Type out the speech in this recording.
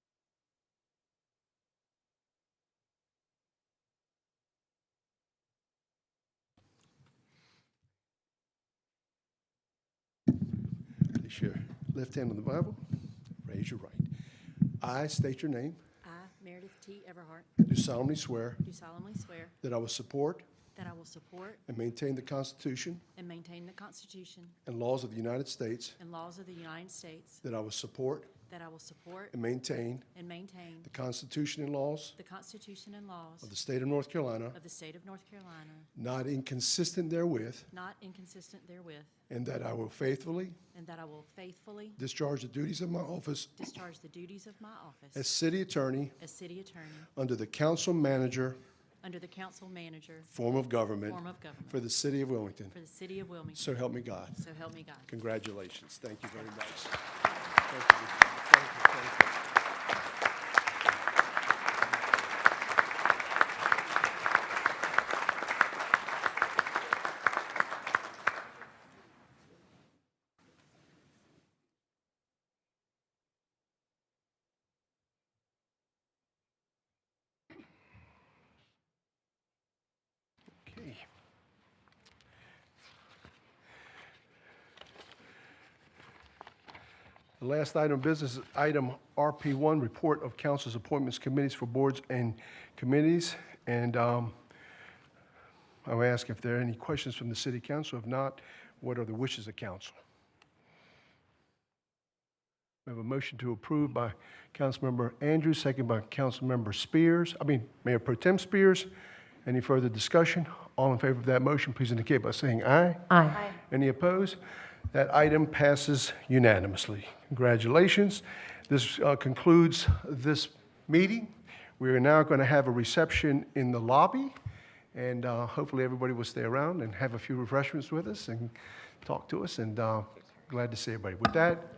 Place your left hand on the Bible, raise your right. I state your name, I, Meredith T. Everhart, do solemnly swear do solemnly swear that I will support that I will support and maintain the Constitution and maintain the Constitution and laws of the United States, and laws of the United States, that I will support that I will support and maintain and maintain the Constitution and laws the Constitution and laws of the state of North Carolina, of the state of North Carolina, not inconsistent therewith, not inconsistent therewith, and that I will faithfully and that I will faithfully discharge the duties of my office discharge the duties of my as office city attorney as city attorney under the council manager under the council manager form of government form of government for the city of Wilmington. for the city of Wilmington. So help me God. So help me God. Congratulations. Thank you very much. Thank you. Thank you. Thank you. Okay. The last item of business is item RP1, Report of Council's Appointments Committees for Boards and Committees. And um, I will ask if there are any questions from the city council. If not, what are the wishes of council? We have a motion to approve by Councilmember Andrews, second by Councilmember Spears, I mean, Mayor Pro Tem Spears. Any further discussion? All in favor of that motion, please indicate by saying aye. Aye. Any opposed? That item passes unanimously. Congratulations. This uh, concludes this meeting. We are now going to have a reception in the lobby, and uh, hopefully everybody will stay around and have a few refreshments with us and talk to us, and uh, glad to see everybody. With that,